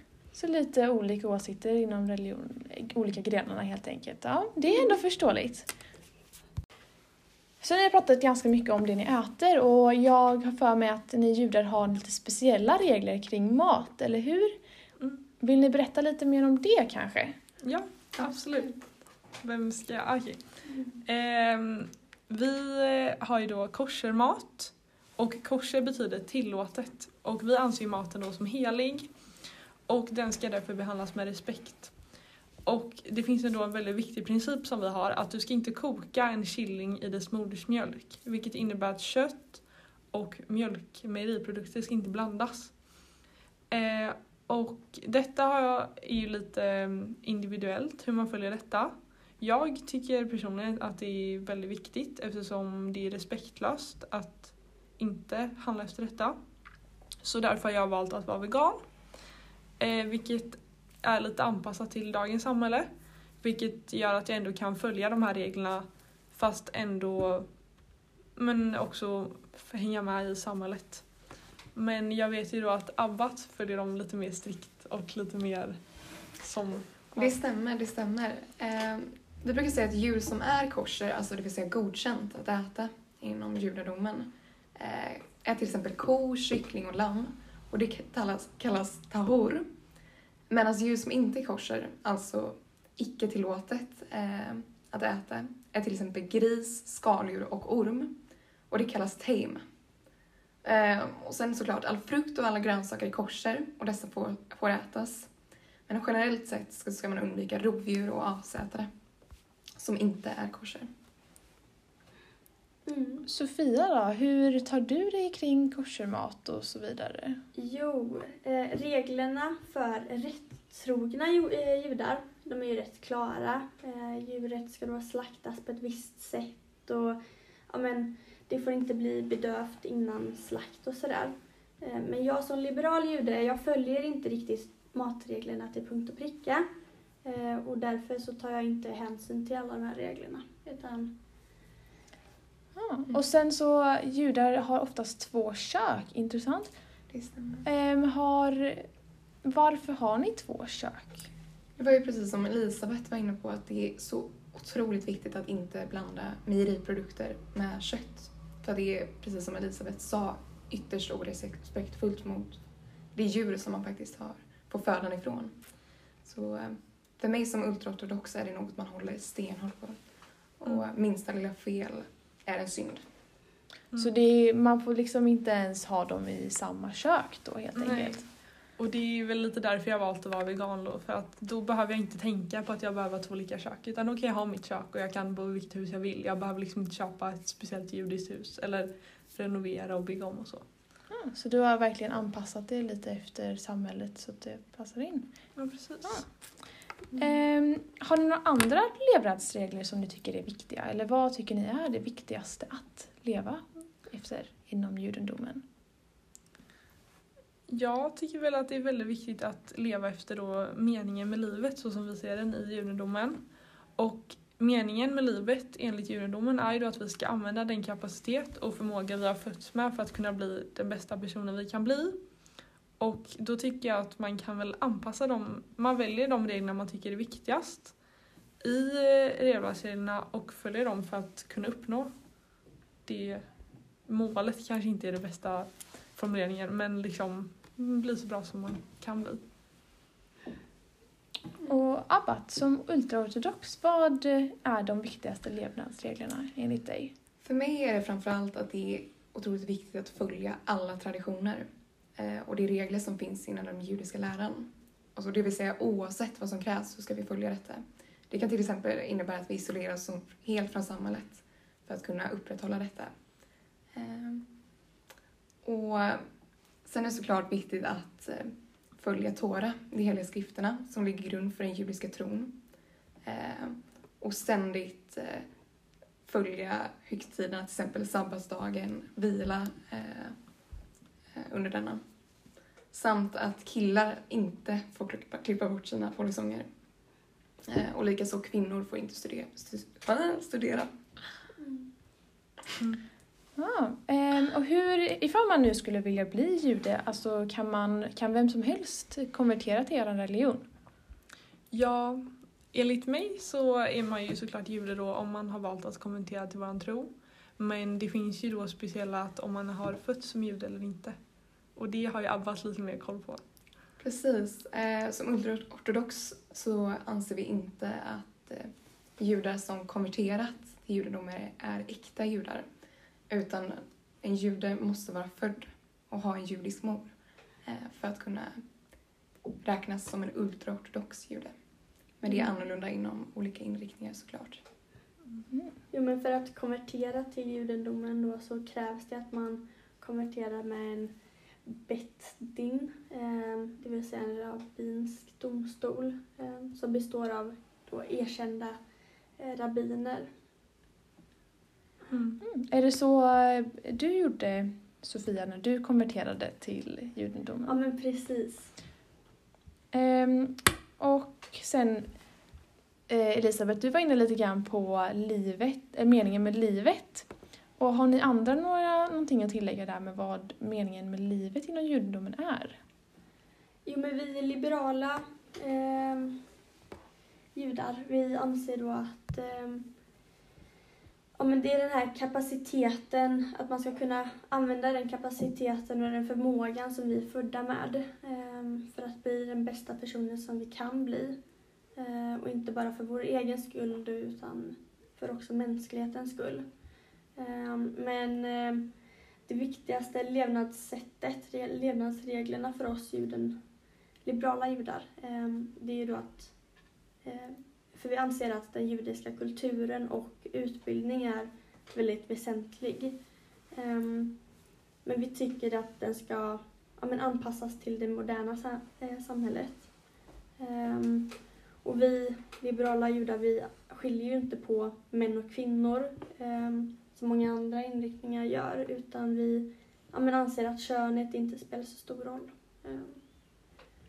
Så lite olika åsikter inom religion, olika grenarna helt enkelt. Ja, det är ändå förståeligt. Så ni har pratat ganska mycket om det ni äter och jag har för mig att ni judar har lite speciella regler kring mat, eller hur? Mm. Vill ni berätta lite mer om det kanske? Ja, absolut. Vem ska jag? Okej. Ehm, vi har ju då koshermat och kosher betyder tillåtet och vi anser maten då som helig och den ska därför behandlas med respekt. Och det finns ju då en väldigt viktig princip som vi har att du ska inte koka en killing i dess modersmjölk vilket innebär att kött och mjölk, mejeriprodukter, ska inte blandas. Eh, och detta har jag, är ju lite mm, individuellt hur man följer detta. Jag tycker personligen att det är väldigt viktigt eftersom det är respektlöst att inte handla efter detta. Så därför har jag valt att vara vegan. Eh, vilket är lite anpassat till dagens samhälle. Vilket gör att jag ändå kan följa de här reglerna fast ändå men också hänga med i samhället. Men jag vet ju då att Abbat följer dem lite mer strikt och lite mer som... Det stämmer, det stämmer. Eh, vi brukar säga att djur som är kosher, alltså det vill säga godkänt att äta inom judendomen, eh, är till exempel ko, kyckling och lamm. Och det kallas, kallas tahor. Medan alltså djur som inte är kosher, alltså icke tillåtet eh, att äta, är till exempel gris, skaldjur och orm. Och det kallas tame. Eh, och sen såklart, all frukt och alla grönsaker är kosher och dessa får, får ätas. Men generellt sett ska, ska man undvika rovdjur och asätare som inte är kosher. Mm. Sofia då, hur tar du dig kring koshermat och så vidare? Jo, eh, reglerna för rättrogna eh, judar, de är ju rätt klara. Eh, djuret ska då slaktas på ett visst sätt och ja, men, det får inte bli bedövt innan slakt och sådär. Eh, men jag som liberal jude, jag följer inte riktigt matreglerna till punkt och pricka. Eh, och därför så tar jag inte hänsyn till alla de här reglerna. Utan, Ja. Och sen så, judar har oftast två kök, intressant. Det stämmer. Ehm, har, varför har ni två kök? Det var ju precis som Elisabeth var inne på att det är så otroligt viktigt att inte blanda mejeriprodukter med kött. För det är, precis som Elisabeth sa, ytterst orespektfullt mot det djur som man faktiskt har får födan ifrån. Så eh, för mig som ultraortodox är det något man håller stenhårt på. Och minsta lilla fel är en synd. Så det är, man får liksom inte ens ha dem i samma kök då helt Nej. enkelt? Och det är väl lite därför jag valt att vara vegan då. För att då behöver jag inte tänka på att jag behöver ha två olika kök. Utan då kan jag ha mitt kök och jag kan bo i vilket hus jag vill. Jag behöver liksom inte köpa ett speciellt judiskt hus. Eller renovera och bygga om och så. Ja, så du har verkligen anpassat det lite efter samhället så att det passar in. Ja, precis. Ja. Ehm, har ni några andra levnadsregler som ni tycker är viktiga? Eller vad tycker ni är det viktigaste att leva efter inom judendomen? Jag tycker väl att det är väldigt viktigt att leva efter då meningen med livet så som vi ser den i judendomen. Och meningen med livet enligt judendomen är ju då att vi ska använda den kapacitet och förmåga vi har fötts med för att kunna bli den bästa personen vi kan bli. Och då tycker jag att man kan väl anpassa dem, man väljer de reglerna man tycker är viktigast i eh, levnadsreglerna och följer dem för att kunna uppnå det målet kanske inte är det bästa formuleringen men liksom bli så bra som man kan bli. Och Abbat, som ultraortodox, vad är de viktigaste levnadsreglerna enligt dig? För mig är det framförallt att det är otroligt viktigt att följa alla traditioner eh, och de regler som finns inom den judiska läran. Alltså det vill säga oavsett vad som krävs så ska vi följa detta. Det kan till exempel innebära att vi isolerar oss helt från samhället för att kunna upprätthålla detta. Ehm, och sen är det såklart viktigt att eh, följa Tora, de heliga skrifterna som ligger grund för den judiska tron. Ehm, och ständigt eh, följa högtiderna, till exempel sabbatsdagen, vila eh, under denna. Samt att killar inte får klippa, klippa bort sina polisonger. Eh, och likaså kvinnor får inte studera. studera. Ja, ehm, och hur, ifall man nu skulle vilja bli jude, alltså kan, man, kan vem som helst konvertera till er religion? Ja, enligt mig så är man ju såklart jude då om man har valt att konvertera till våran tro. Men det finns ju då speciella att om man har fötts som jude eller inte. Och det har ju Abbas lite mer koll på. Precis. Eh, som ultraortodox så anser vi inte att eh, judar som konverterat till judendom är, är äkta judar. Utan en jude måste vara född och ha en judisk mor eh, för att kunna räknas som en ultraortodox jude. Men det är annorlunda inom olika inriktningar såklart. Jo, men för att konvertera till judendomen då så krävs det att man konverterar med en betdin, eh, det vill säga en rabbinsk domstol eh, som består av då erkända eh, rabbiner. Mm. Är det så du gjorde, Sofia, när du konverterade till judendomen? Ja, men precis. Ehm, och sen, Elisabeth, du var inne lite grann på livet, meningen med livet. Och har ni andra några, någonting att tillägga där med vad meningen med livet inom judendomen är? Jo, men vi är liberala eh, judar, vi anser då att eh, ja, men det är den här kapaciteten, att man ska kunna använda den kapaciteten och den förmågan som vi är födda med eh, för att bli den bästa personen som vi kan bli. Eh, och inte bara för vår egen skull utan för också mänsklighetens skull. Ehm, men ehm, det viktigaste levnadssättet, levnadsreglerna för oss juden, liberala judar, ehm, det är ju då att för vi anser att den judiska kulturen och utbildning är väldigt väsentlig. Men vi tycker att den ska ja, men anpassas till det moderna eh, samhället. Och vi liberala judar vi skiljer ju inte på män och kvinnor som många andra inriktningar gör utan vi ja, men anser att könet inte spelar så stor roll. Mm.